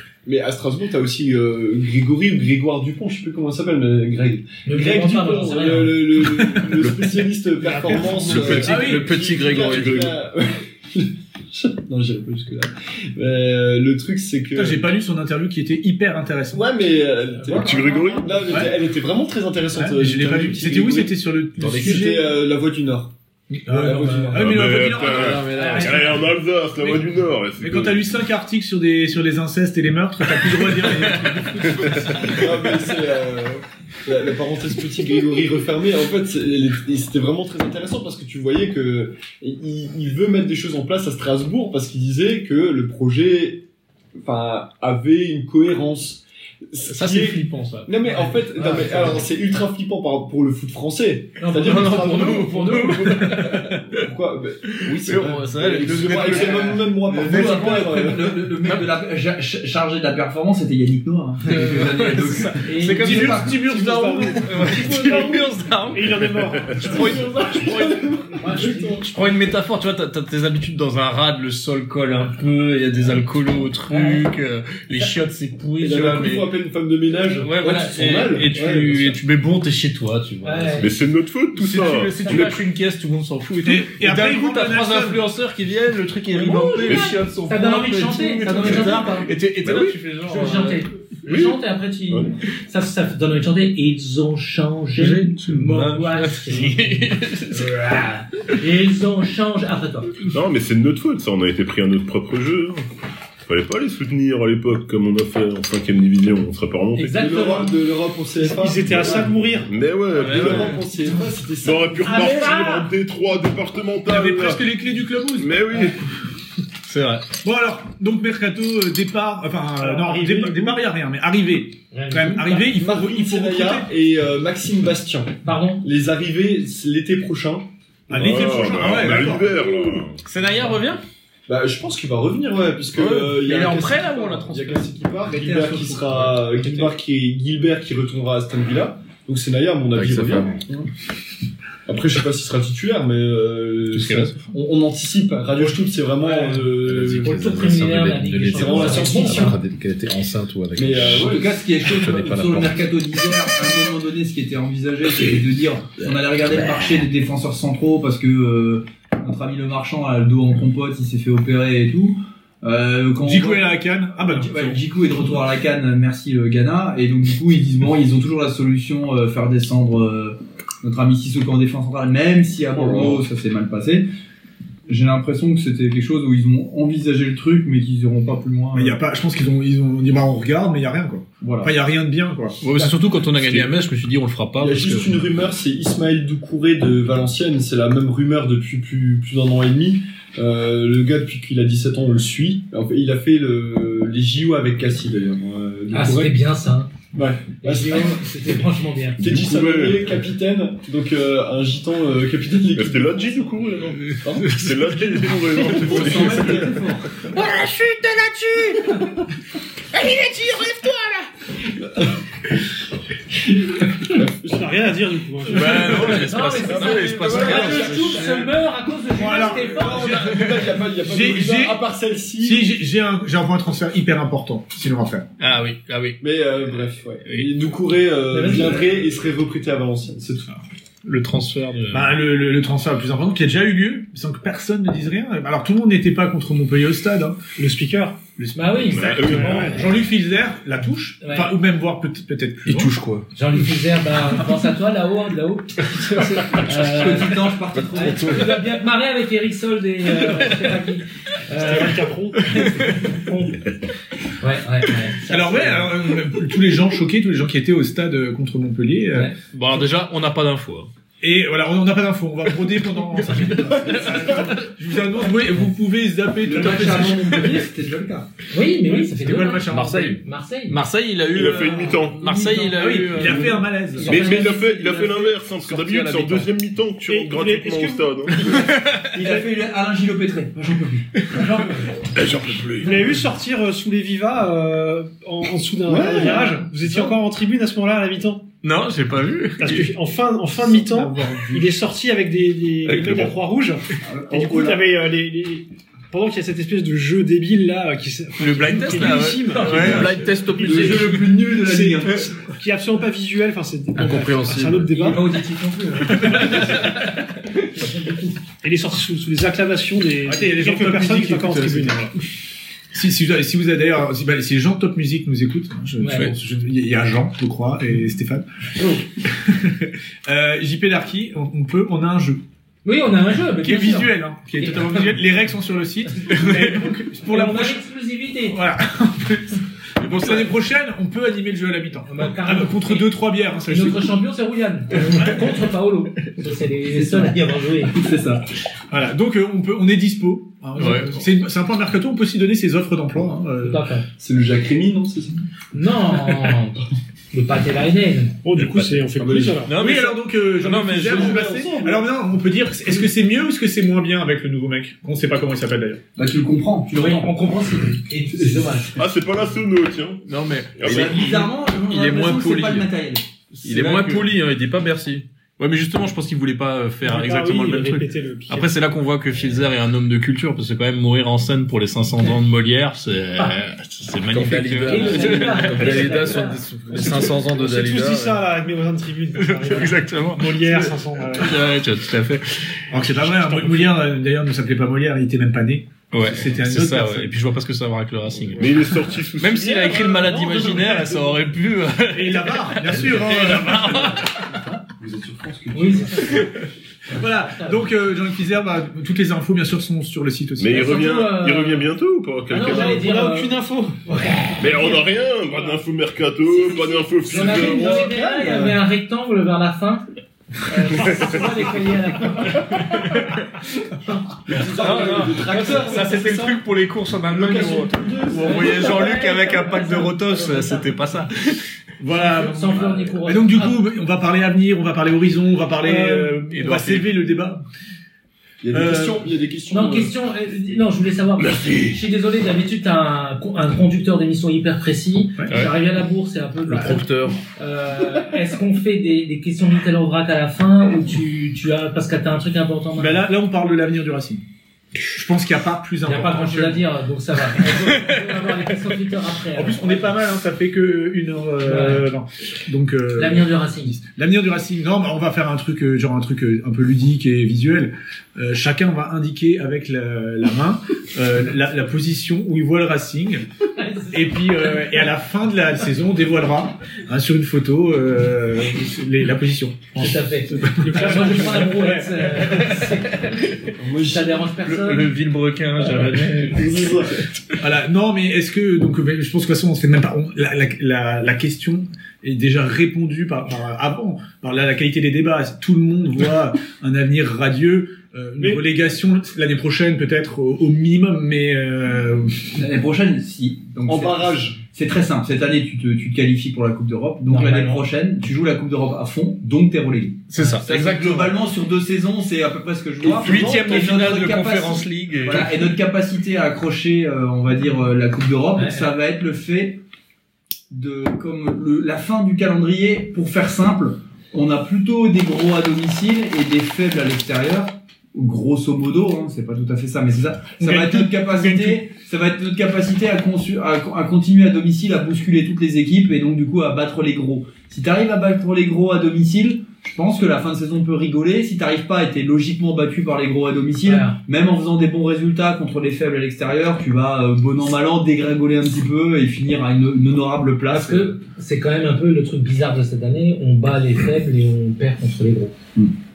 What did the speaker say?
Mais à Strasbourg, t'as aussi euh, Grégory ou Grégoire Dupont, je sais plus comment il s'appelle, mais Greg. Le Greg Clémentin, moi, j'en Dupont, sais le, rien. le, le- le spécialiste performance. euh, Ah Le petit- le petit qui- qui- Grégory. qui- qui- non, j'irai pas jusque là. Euh, le truc, c'est que. Putain, J'ai pas lu son interview qui était hyper intéressante. Ouais, mais. euh, t'es- Le petit Grégory Non, elle, était, Ouais. elle était vraiment très intéressante. Ouais, mais je l'ai pas lu. C'était où C'était sur le, le C'était sujet. euh, la voix du Nord. Ah, la non, Voix du bah- Nord. Ah oui, mais Ah, la Voix mais du Nord, attends. ah, mais là, Il y a rien en Alsace, la Mais- voix du Nord. et c'est Mais que- quand t'as lu 5 articles sur, des, sur les incestes et les meurtres, t'as plus le droit de dire les trucs. Ah, mais c'est, euh, la, la parenthèse petit Grégory refermée, en fait, c'est- elle est- et c'était vraiment très intéressant parce que tu voyais que il, il veut mettre des choses en place à Strasbourg parce qu'il disait que le projet enfin, avait une cohérence. Ce Ça, qui c'est est- flippant, ça. Ah. Non mais en fait, non, mais, alors c'est ultra flippant par- pour le foot français. C'est-à-dire non, que non, pour Strasbourg- nous, pour nous. Pourquoi Bah, Oui, c'est Mais vrai. on- c'est vrai, le- Excuse-moi, le- excuse-moi, le- même moi, par Nous, contre, après, euh, le, le- le mec de la, ja- ch- chargé de la performance c'était Yannick Noir. hein. Donc, et- C'est comme je sais Timur- pas. Timur Zdaroum. Timur Zdaroum. Et il en est mort. Je prends une- je prends une- Je prends une métaphore, tu vois, t'as t'as tes habitudes dans un rad, le sol colle un peu, il y a des alcoolos au truc, euh, les chiottes c'est pourri, Il tu a vois, le mais... coup, à peine une femme de ménage. Ouais, voilà, tu te sens et, mal. et tu, Ouais, bien sûr. et tu mets bon, t'es chez toi, tu vois. Ouais. Mais c'est de notre faute, tout Si ça. tu, si tu lâches une caisse, tout le monde s'en fout et tout. Et- et Et, après, d'un ils coup, vont t'as dans trois la salle. influenceurs qui viennent, le truc est revampé, les chiottes sont Ça donne propres envie de et chanter, ça tout, et donne tout, envie de etc. chanter. Et t'es et t'es Bah là, oui. tu fais genre... euh, Je veux chanter. Oui. Je chante et après tu. Ouais. Ça, ça donne envie de chanter. Ils ont changé mon Ouais. Ils ont changé. Après toi. Non, mais c'est de notre faute, ça. On a été pris à notre propre jeu. hein. Fallait pas les soutenir à l'époque comme on a fait en 5 division, on serait pas remonté. De l'Europe- De l'Europe, on sait pas. Ils étaient à ça de mourir. Mais ouais, De putain. l'Europe, on sait pas, c'était ça. on aurait pu Ah, mais repartir là en D3 départemental. avait là. presque les clés du club Mais oui. C'est vrai. Bon alors, donc Mercato, euh, départ, enfin euh, Alors, non, arrivé, dépa- du départ, il n'y a rien, mais arrivé. Rien Quand même, du tout. bah, arrivé, il faut, il faut recruter. Tiraya et euh, Maxime Bastien. Pardon Les arrivées c'est l'été prochain. Ah, l'été Ah, prochain. bah, Ah ouais, on a d'accord. l'hiver, là. Senaya revient Bah, je pense qu'il va revenir, ouais, puisque Ouais. euh, il y Mais il est a en Cassie prêt, là, qui ou on l'a part, transféré Il y a Cassie qui part, Mettez Gilbert un qui sous- sera, euh, Gilbert qui, Gilbert qui retournera à Aston Villa. Donc Senaya, à mon Ah, Avec avis, sa revient. femme. Après, je sais pas s'il sera titulaire, mais euh, Tout ce ça- qu'elle a. on, on anticipe. Radio Stub, c'est vraiment. Elle a euh, dit Pour que le tour les préliminaire, adversaires la Ligue de des l'été, Champions, elle c'est était la science. enceinte- qu'elle était enceinte ou avec mais un euh, En ouais, tout cas, ce qui est chaud Je connais pas la sur le porte. mercato d'hiver, à un moment donné, ce qui était envisagé, c'était de dire on allait regarder le marché des défenseurs centraux parce que euh, notre ami le marchand a le dos en compote, il s'est fait opérer et tout. Euh, quand on Zico voit- est à la canne. Ah bah non. Ouais, Djikou est de retour à la canne, merci le Ghana. Et donc, du coup, ils disent bon, ils ont toujours la solution, euh, faire descendre euh, notre ami Sissoko en défense centrale, même si à Bordeaux ça s'est mal passé. J'ai l'impression que c'était quelque chose où ils ont envisagé le truc, mais qu'ils iront pas plus loin. euh. Mais il y a pas, je pense qu'ils ont, ils ont dit bah on regarde, mais il y a rien quoi. Voilà. Enfin, il y a rien de bien quoi. Ouais, mais c'est surtout quand on a gagné un match, je me suis dit on le fera pas. Il y a parce juste que- une rumeur, c'est Ismaël Doucouré de Valenciennes, c'est la même rumeur depuis plus, plus d'un an et demi. Euh, le gars, depuis qu'il a 17 ans, on le suit. En fait, il a fait le, les JO avec Cassie d'ailleurs. Euh, Ah, Doucouré. c'était bien ça. Ouais. Et Ah, c'est- Guillaume, C'était franchement bien. Kedji Doucouré. Samuel, capitaine, donc euh, un gitan euh, capitaine de Mais l'équipe. C'était l'Adji du coup, là, non C'était l'Adji du coup, là, non Pour 100 mètres, il était fort. Oh, On n'a rien à dire du coup. hein. Bah non, mais il se Non, passe mais c'est non, ça. mais il se passe rien. Le Stoup se meurt à cause de Julien alors, Stéphane. Il y a pas, il y a pas de J'ai- rumeur, j'ai- à part celle-ci. Si j'ai- j'ai un, j'ai un point de transfert hyper important, sinon à faire. Ah oui, ah oui. Mais euh, bref, ouais. Oui. Et Doucouré euh, Mais vas-y. viendrait et serait recruté à Valenciennes, c'est tout. Ah, Le transfert de. Bah, le, le, le transfert le plus important qui a déjà eu lieu, sans que personne ne dise rien. Alors tout le monde n'était pas contre Montpellier au stade. Hein. Le speaker, le speaker. Bah oui, Bah, Ouais. Jean-Luc Filzer la touche, Ouais. Enfin, ou même voir peut- peut-être plus. loin. touche quoi Jean-Luc Fusère, bah, on pense à toi là-haut, hein, de là-haut. Euh, Petit ange parti trop ouais, vite. tu vas bien te marrer avec Eric Sol et euh, je sais pas qui. Euh, C'était un capron. ouais, ouais, ouais. Alors ouais, alors, euh, tous les gens choqués, tous les gens qui étaient au stade euh, contre Montpellier. euh, Ouais. Bon, alors déjà, on n'a pas d'infos. hein. Et voilà, on n'a pas d'infos, on va broder pendant. cinq minutes. Je vous annonce, oui, vous pouvez zapper Le tout à match fait. à Montpellier, c'était déjà le cas. Oui, mais oui, ça fait C'était deux. quoi le hein. match à Marseille. Marseille. Marseille, il a eu. Il a euh, fait une mi-temps. Marseille, il a Ah oui, eu. euh, il a fait un malaise. Mais, mais il a fait, il a fait l'inverse, hein, parce que Sorti à d'habitude la c'est en mi-temps. deuxième mi-temps que tu Et rentres vous voulez- gratuitement au est-ce stade. hein. Il a fait le Alain Gilopétré. J'en peux plus. J'en peux plus. Eh, J'en peux plus. Vous l'avez vu sortir euh, sous les vivas euh, en, en dessous d'un d'un virage. Vous étiez encore en tribune à ce moment-là à la mi-temps. Non, j'ai pas vu. Parce que en fin, en fin de mi-temps, il est sorti avec des, des Avec des le mecs à bon. Croix-Rouge. Et du coup, t'avais euh, les, les- pendant qu'il y a cette espèce de jeu débile là, euh, qui, s- Le blind qui test est là. ouais. nullissime, Le blind test Le obligé. jeu le plus nul qui est- qui est absolument pas visuel. Enfin, c'est bon, Incompréhensible. C'est un autre Il est débat. pas auditif non plus. hein. Et il est sorti sous, sous les acclamations des, Arrêtez, il y a des gens quelques de la personnes musique qui qui étaient encore en écoutent, euh, tribune. cette Si, si, vous avez- si vous avez d'ailleurs, si, bah, si les gens de Top Music nous écoutent, hein, je- je Ouais. pense- je- il y a Jean, je crois, et Stéphane. Oh. euh, JP Darky, on, on peut, on a un jeu Oui, on a un jeu. mais qui est bien sûr. visuel, hein, qui est totalement visuel. Les règles sont sur le site. Et donc, pour Et la on a prochaine, l'exclusivité. voilà. Et pour l'année prochaine, on peut animer le jeu à la mi-temps. Ah bah, Ah, carrément. contre deux, trois bières. hein, Euh, ça, Et je sais. notre champion, c'est Roulian. Euh, Contre Paolo. C'est les, les seuls à y avoir joué. C'est ça. Voilà. Donc, euh, on peut, on est dispo. hein, Ouais. C'est une- c'est un point mercato. On peut s'y donner ses offres d'emploi. hein, euh, Tout à fait. C'est le Jacques Rémy, non c'est ça Non Le pâté Lainen. Bon, Oh, du Bah, coup, c'est on fait le quiz alors. Non, oui, mais alors donc, euh, Jean-Luc Non, mais Fugère, je- vous passez. Alors maintenant, on peut dire, est-ce que c'est mieux ou est-ce que c'est moins bien avec le nouveau mec On sait pas comment il s'appelle d'ailleurs. Bah, tu le comprends. Tu le Oui, comprends. on comprend ce qu'il dit. Et C'est dommage. Ah, c'est pas la sono, tiens. Non, mais. Ah, Il bah, est, Bizarrement, on a Il est moins l'impression que poli. C'est pas le matériel. il est moins poli, hein, il dit pas merci. Ouais, mais justement, je pense qu'il voulait pas euh, faire Ah exactement oui, le même truc. répéter le piquet. Après, c'est là qu'on voit que Filzer est un homme de culture, parce que quand même mourir en scène pour les 500 ans de Molière, c'est, c'est magnifique. Dalida. Et le Dalida. Dalida sur des- les 500 ans de on s'est tous Dalida. dit ça là, avec mes voisins de tribune. quand ça arrive. Exactement. Molière, 500. ouais. Ouais, tu as tout à fait. Alors que c'est pas vrai. hein, Molière, euh, d'ailleurs, ne s'appelait pas Molière, il était même pas né. Ouais. C'était un C'est autre ça, personne. ouais. Et puis je vois pas ce que ça va avoir avec le Racing. Mais il est sorti sous Même s'il a écrit hein, le malade imaginaire, ça aurait pu. euh. Et la barre, bien sûr. hein. Oui, c'est ça. Voilà. Donc, euh, Jean-Luc Fizer, bah, toutes les infos, bien sûr, sont sur le site aussi. euh, Ah Mais il revient, il revient bientôt ou pas quelqu'un on euh, a aucune info. Mais on a rien, pas d'info mercato, pas d'info On film. avait une dans les médailles, il y avait un rectangle vers la fin. Euh, c'est pas des colliers à la fin. Ça, c'était le truc pour les courses en Allemagne où on voyait Jean-Luc avec un pack de Rotos. C'était pas ça. Voilà. Sans fleurs ni couronne. Et donc, Ah. du coup, on va parler avenir, on va parler horizon, on va parler, euh, on va Edouard s'élever le débat. Il y a des Euh, questions, il y a des questions. Non, euh, question. euh, non, je voulais savoir. Je suis désolé, d'habitude, t'as un, co- un conducteur d'émission hyper précis. J'arrive à la bourre, c'est un peu. Le prompteur. Euh, Est-ce qu'on fait des, des questions Mittel Vrac à la fin ou tu, tu as. Parce que t'as un truc important Bah, maintenant là, là, on parle de l'avenir du Racing. Je pense qu'il n'y a pas plus Il n'y a important. pas grand chose à dire, donc ça va. On peut- on peut avoir les questions Twitter après. En alors. plus, on est pas mal, hein, ça fait que une heure. euh, non. Donc euh, L'avenir du Racing. l'avenir du Racing. Non, mais on va faire un truc, euh, genre un truc euh, un peu ludique et visuel. Euh, chacun va indiquer avec la, la main euh, la, la position où il voit le Racing, et puis euh, et à la fin de la saison, on dévoilera hein, sur une photo euh, les- la position. Tout à fait. Ah, Alors, moi, je prends la brouette. euh, c'est- ça dérange Le, personne. le vilebrequin, j'avais. Voilà. Non, mais est-ce que donc mais je pense que de toute façon on sait même pas on- la, la, la, la question est déjà répondue par, par- avant par la, la qualité des débats. Tout le monde voit un avenir radieux. euh, une Mais- relégation l'année prochaine peut-être au, au minimum, mais euh, L'année prochaine, si. Donc, En c'est- barrage. C'est très simple. Cette année, tu te, tu te qualifies pour la Coupe d'Europe. Donc Normalement. l'année prochaine, tu joues la Coupe d'Europe à fond, donc t'es relégué. C'est ça. Ça, c'est Globalement, sur deux saisons, c'est à peu près ce que je vois. Huitième de Et notre finale de capaci- Conférence League. et- Voilà, et notre capacité à accrocher, euh, on va dire, euh, la Coupe d'Europe, Ouais. ça va être le fait de, comme le- la fin du calendrier, pour faire simple, on a plutôt des gros à domicile et des faibles à l'extérieur. Grosso modo, hein, c'est pas tout à fait ça, mais c'est ça. Ça va être notre capacité, ça va être notre capacité à, consu- à, à continuer à domicile, à bousculer toutes les équipes et donc du coup à battre les gros. Si t'arrives à battre les gros à domicile, je pense que la fin de saison peut rigoler. Si t'arrives pas, et t'es logiquement battu par les gros à domicile, Voilà. même en faisant des bons résultats contre les faibles à l'extérieur, tu vas euh, bon an mal an dégringoler un petit peu et finir à une, une honorable Parce place. que c'est quand même un peu le truc bizarre de cette année. On bat les faibles et on perd contre les gros. Hmm.